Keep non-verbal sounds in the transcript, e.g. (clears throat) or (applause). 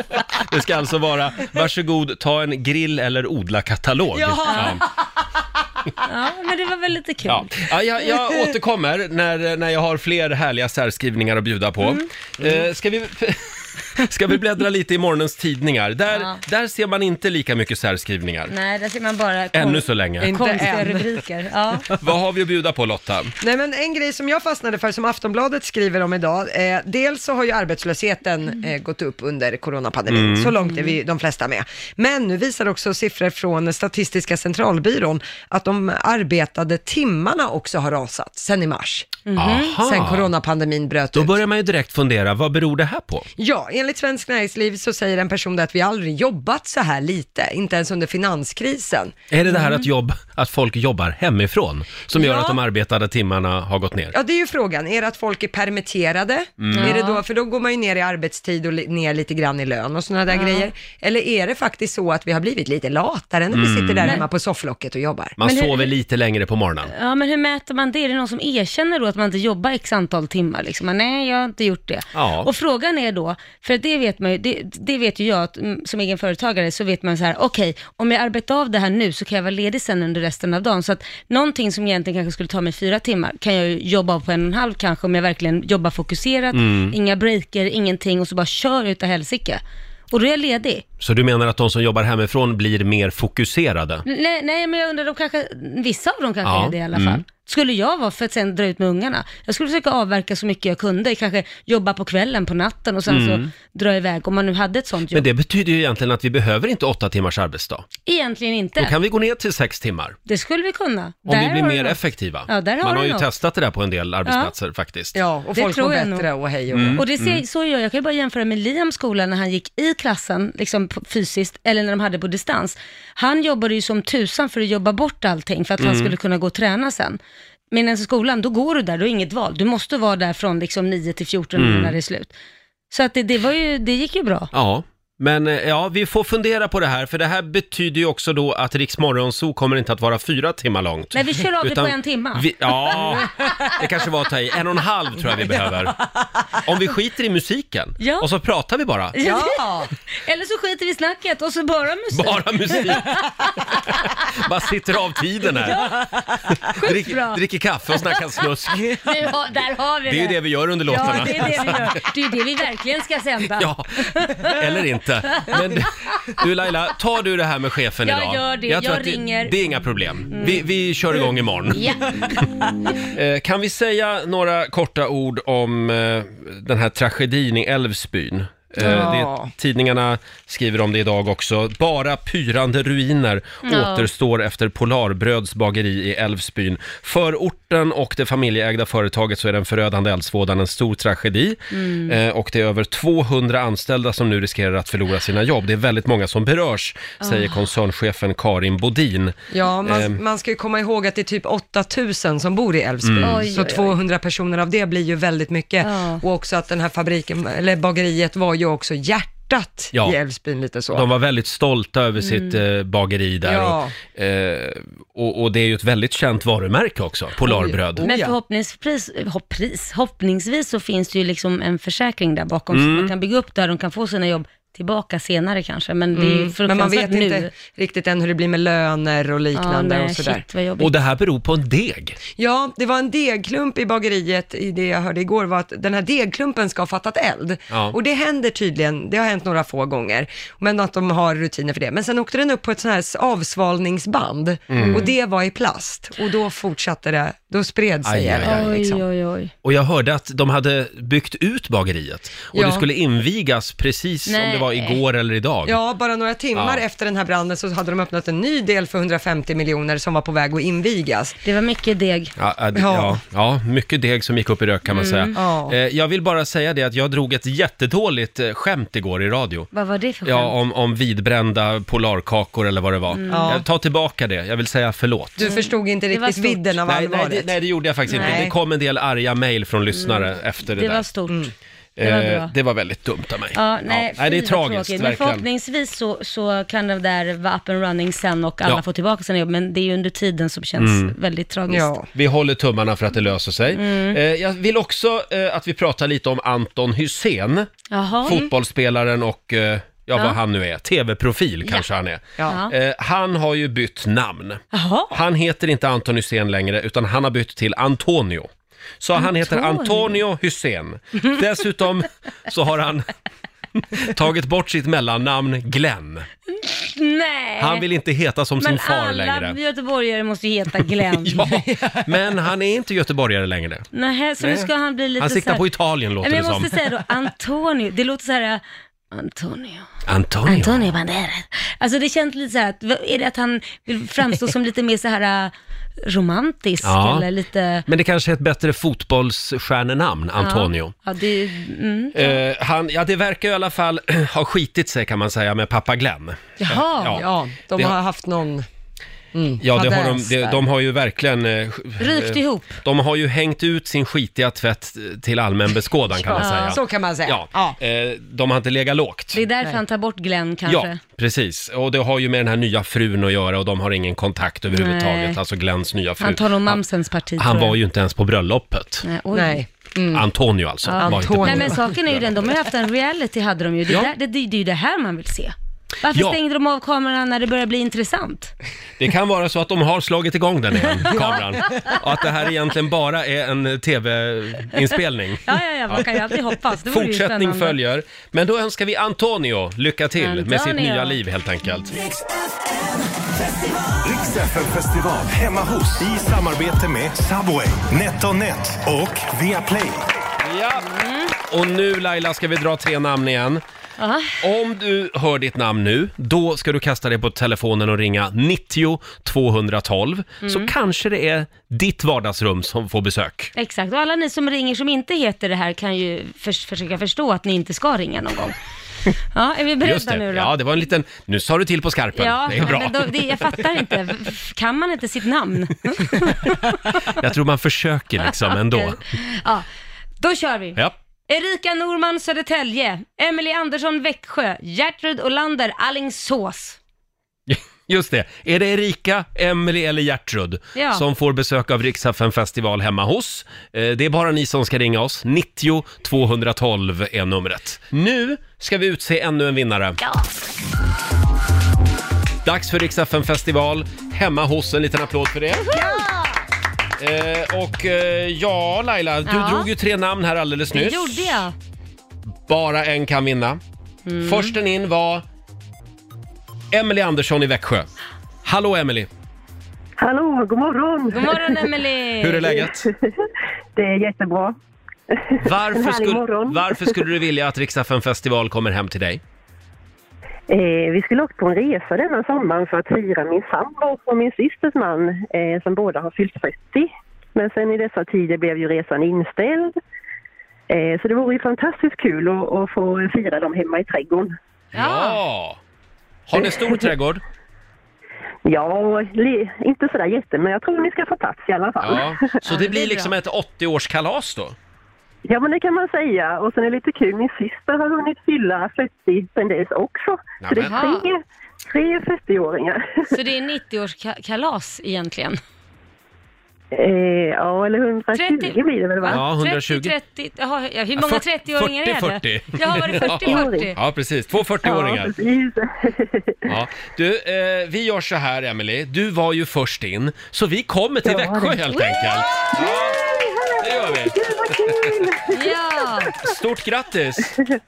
Det ska alltså vara, varsågod ta en grill eller odla katalog. Jaha. Ja. Ja, men det var väl lite kul. Ja. Ja, jag, (laughs) jag återkommer när, när jag har fler härliga särskrivningar att bjuda på. Mm. Eh, ska, vi, (laughs) ska vi bläddra lite i morgonens tidningar? Där, Ja. där ser man inte lika mycket särskrivningar. Nej, där ser man bara kon- Ännu så länge. In- konstiga Inte än. rubriker. Ja. Vad har vi att bjuda på Lotta? (laughs) Nej men en grej som jag fastnade för som Aftonbladet skriver om idag, eh, dels så har ju Mm. arbetslösheten eh, gått upp under coronapandemin, Mm. så långt är vi de flesta med. Men nu visar också siffror från Statistiska centralbyrån att de arbetade timmarna också har rasat sen i mars, Mm. Mhm. Aha. sen coronapandemin bröt Då ut. börjar man ju direkt fundera, vad beror det här på? Ja, enligt Svensk Näringsliv så säger en person där att vi aldrig jobbat så här lite, inte ens under finanskrisen. Är det det här Mm. att, jobb, att folk jobbar hemifrån som gör Ja. att de arbetade timmarna har gått ner? Ja, det är ju frågan. Är det att folk är permitterade? Mm. Är det då, för då går man ju ner i arbetstid och li, ner lite grann i lön och sådana där grejer. Eller är det faktiskt så att vi har blivit lite latare när vi sitter där hemma på sofflocket och jobbar? Mm. Man Men hur- sover lite längre på morgonen. ja, men hur mäter man det? Är det någon som erkänner då att man inte jobbar x antal timmar? Liksom? Men Nej, jag har inte gjort det. Ja. Och frågan är då, för det vet man ju, det, det vet ju jag att, mm, som egen företagare, så vet man så här, okej, om jag arbetar av det här nu så kan jag vara ledig sen under resten av dagen. Så att någonting som egentligen kanske skulle ta mig fyra timmar kan jag ju jobba av på en och en halv kanske om jag verkligen jobbar fokuserat, Mm. inga breaker, ingenting och så bara kör utav helsike. Och då är jag ledig. Så du menar att de som jobbar hemifrån blir mer fokuserade? Nej, nej men jag undrar, de kanske, vissa av dem kanske Ja, är det i alla fall. mm. skulle jag vara för att sen dra ut med ungarna? Jag skulle försöka avverka så mycket jag kunde, kanske jobba på kvällen, på natten och sen så dra iväg, om man nu hade ett sånt jobb. Mm. Men det betyder ju egentligen att vi behöver inte åtta timmars arbetsdag. Egentligen Då inte. kan vi gå ner till sex timmar. Det skulle vi kunna. Om vi Där blir har du mer något. effektiva. Ja, där har Man har du ju något. testat det där på en del arbetsplatser faktiskt. Ja, och Det folk mår tror jag bättre och hej och Mm. Och det ser, så gör jag, jag kan ju bara jämföra med Liams skola när han gick i klassen, liksom p- fysiskt, eller när de hade på distans. Han jobbade ju som tusan för att jobba bort allting, för att Mm. han skulle kunna gå och träna sen. Men i skolan, då går du där, du har inget val. Du måste vara där från liksom 9 till 14 Mm. när det är slut. Så att det, det, var ju, det gick ju bra. Ja, men eh, ja, vi får fundera på det här, för det här betyder ju också då att Rix Morgonzoo kommer inte att vara fyra timmar långt. Nej, vi kör av det Utan på en timma. Vi, (laughs) ja, det kanske var att ta i. En och en halv tror jag vi behöver. Om vi skiter i musiken Ja. och så pratar vi bara. Ja, (laughs) Eller så skiter vi i snacket och så bara musik. Bara musik. (laughs) Bara sitter av tiden här. Drick, bra. dricker kaffe och snackar (laughs) snusk. Nu har, där har vi Det är ju det vi gör under låtarna. Ja, det är det vi gör. Det är ju det vi verkligen ska sända. Ja, eller inte. Men du- du Laila, tar du det här med chefen Jag idag? gör det. tror Jag att det, ringer. Mm. Det är inga problem. Vi, vi kör igång imorgon. Ja. (laughs) Eh, kan vi säga några korta ord om eh, den här tragedin i Älvsbyn? Eh, Ja. det, tidningarna skriver om det idag också. Bara pyrande ruiner Ja. återstår efter Polarbröds bageri i Älvsbyn. För orten och det familjeägda företaget så är den förödande eldsvådan en stor tragedi. Mm. Eh, och det är över 200 anställda som nu riskerar att förlora sina jobb. Det är väldigt många som berörs, säger koncernchefen Karin Bodin. Eh, ja Ehm. man, man ska ju komma ihåg att det är typ 8000 som bor i Älvsbyn, Mm. Oj, oj, så oj. 200 personer av det blir ju väldigt mycket. Ja. Och också att den här fabriken, eller bageriet var ju också hjärtat Ja. i Älvsbyn lite så. De var väldigt stolta över sitt eh, bageri där. Ja. Och, eh, och, och det är ju ett väldigt känt varumärke också, Polarbröd. Oj, oj. Men Oh, ja. förhoppningsvis, hoppris, hoppningsvis så finns det ju liksom en försäkring där bakom Mm. som man kan bygga upp där de kan få sina jobb tillbaka senare kanske. Men Mm. det är Mm. ju Mm. Men man vet fruktansvärt nu. inte riktigt än hur det blir med löner och Ja, liknande nej, och sådär. shit vad jobbigt. Och det här beror på en deg. Ja, det var en degklump i bageriet i det jag hörde igår var att den här degklumpen ska ha fattat eld. Ja. Och det händer tydligen, det har hänt några få gånger, men att de har rutiner för det. Men sen åkte den upp på ett sånt här avsvalningsband Mm. och det var i plast och då fortsatte det, då spred Aj, sig aj, aj. elden. Liksom. Oj, oj, oj. Och jag hörde att de hade byggt ut bageriet och Ja. det skulle invigas precis som Nej. det var igår eller idag. Ja, bara några timmar Ja. efter den här branden så hade de öppnat en ny del för 150 miljoner som var på väg att invigas. Det var mycket deg. Ja, ja, ja. Ja. ja, mycket deg som gick upp i rök kan man säga. Ja. Eh, Jag vill bara säga det att jag drog ett jättedåligt eh, skämt igår i radio. Vad var det för skämt? Ja, om, om vidbrända polarkakor eller vad det Mm. var. Ja. Jag tar tillbaka det, jag vill säga förlåt. Du förstod inte Det var riktigt stort. vidden av Nej, nej, allvaret. det, nej, det gjorde jag faktiskt inte. Nej. Det kom en del arga mejl från lyssnare efter det, Mm. det där. Eh, var stort. Mm. Det var bra. det var väldigt dumt av mig. Ja, nej, det är fy, vad tragiskt tråkigt. Men verkligen. förhoppningsvis så, så kan det där vara up and running sen och alla Ja. Mm. får tillbaka sina jobb, men det är ju under tiden som känns väldigt tragiskt. Mm. Ja. Vi håller tummarna för att det löser sig. Eh, jag vill också eh, att vi pratar lite om Anton Hysén, Jaha. fotbollsspelaren och eh, ja, vad Ja. han nu är, tv-profil kanske han är. Ja. Ja. Eh, han har ju bytt namn. Jaha. Han heter inte Anton Hysén längre, utan han har bytt till Antonio. Så han heter Antonio Hysén. Dessutom så har han tagit bort sitt mellannamn Glenn. Nej. Han vill inte heta som sin men far alla längre. göteborgare måste ju (laughs) heta Glenn. Ja, men han är inte göteborgare längre. Nähä, så nu ska han bli lite Han så siktar här... på Italien låter Men det jag som. måste säga då, Antonio, det låter så här... eh, Antonio. Antonio. Antonio Banderas. Alltså det känns lite så här, att, är det att han vill framstå som lite mer så här äh, romantisk Ja. eller lite... Men det kanske är ett bättre fotbollsstjärnenamn, Antonio. Ja, det är, mm. Eh, han, ja, det verkar i alla fall (clears throat) ha skitit sig kan man säga med pappa Glenn. Jaha. Ja. Ja, de Det- har haft någon... Mm, Ja, det har de, fadäs de, där. de har ju verkligen... eh, Rykt ihop. De har ju hängt ut sin skitiga tvätt eh, till allmän beskådan kan man säga. Så kan man säga. Ja, Ja. Eh, de har inte legat lågt. Det är därför han tar bort Glenn kanske. Ja, precis. Och det har ju med den här nya frun att göra och de har ingen kontakt överhuvudtaget, Nej. alltså Glens nya fru. Han tar nog mamsens parti Han tror jag. var ju inte ens på bröllopet. Nej, oj. Nej. Antonio alltså. Ja. var inte på Antonio. Nej men bröllopet. saken är ju den, de har ju haft en reality hade de ju. Det, Ja. är där, det, det, det är ju det här man vill se. Varför Ja. stängde de av kameran när det började bli intressant? Det kan vara så att de har slagit igång den (laughs) igen, kameran. Och att det här egentligen bara är en tv-inspelning. (laughs) Ja, ja, ja, man kan ju alltid hoppas. Det vore ju Fortsättning spännande. följer. Men då önskar vi Antonio lycka till med sitt Antonio. nya liv helt enkelt. Rix FM festival hemma hos i samarbete med Subway, NetOnNet och Viaplay. Ja. Och nu Laila ska vi dra tre namn igen. Ja. Om du hör ditt namn nu, då ska du kasta dig på telefonen och ringa 90 212. Mm. Så kanske det är ditt vardagsrum som får besök. Exakt, och alla ni som ringer som inte heter det här kan ju förs- försöka förstå att ni inte ska ringa någon (laughs) gång. Ja, är vi Just beredda det. nu då? Ja, det var en liten... Nu sa du till på skarpen. Ja, det är bra. men då, det, jag fattar inte. V- Kan man inte sitt namn? (laughs) Jag tror man försöker (laughs) liksom (laughs) ändå. Ja, då kör vi. Ja. Erika Norman, Södertälje. Emily Andersson, Växjö. Gertrud Olander, Alingsås. Just det. Är det Erika, Emily eller Gertrud Ja. som får besök av Riksdagen festival hemma hos? Eh, Det är bara ni som ska ringa oss. 90 212 är numret. Nu ska vi utse ännu en vinnare. Ja. Dags för Riksdagen festival hemma hos. En liten applåd för det. Eh, och eh, ja, Laila, du Ja. drog ju tre namn här alldeles Det nyss. gjorde jag. Mm. Bara en kan vinna. Försten in var Emily Andersson i Växjö. Hallå Emily, Hallå, god morgon. God morgon Emily. hur är läget? Det är jättebra. Varför, härlig skulle, morgon. varför skulle du vilja att Riksdagen festival kommer hem till dig? Eh, vi skulle åka på en resa denna sommaren för att fira min sambo och min systers man eh, som båda har fyllt 30. Men sen i dessa tider blev ju resan inställd. Eh, så det vore ju fantastiskt kul att, att få fira dem hemma i trädgården. Ja. Har ni stor trädgård? Ja, li- inte sådär jätte, men jag tror ni ska få plats i alla fall. Ja. Så det Ja, (laughs) det blir blir liksom bra. ett 80-årskalas då? Ja, men det kan man säga. Och sen är det lite kul, min syster har hunnit fylla 40 sen dess också. Så det Nämen. är tre, tre 40-åringar. Så det är 90-årskalas egentligen. Eh, ja, eller 120 30. blir det väl va? Ja, 120. 30, 30, jaha, ja, hur många 40, 30-åringar är det? 40. Ja, var det 40-40? Ja, precis. Två 40-åringar. precis. Ja. Du, eh, vi gör så här Emily. du var ju först in, så vi kommer till Växjö helt enkelt. Ja, det gör vi. Gud vad kul! Ja, Stort grattis!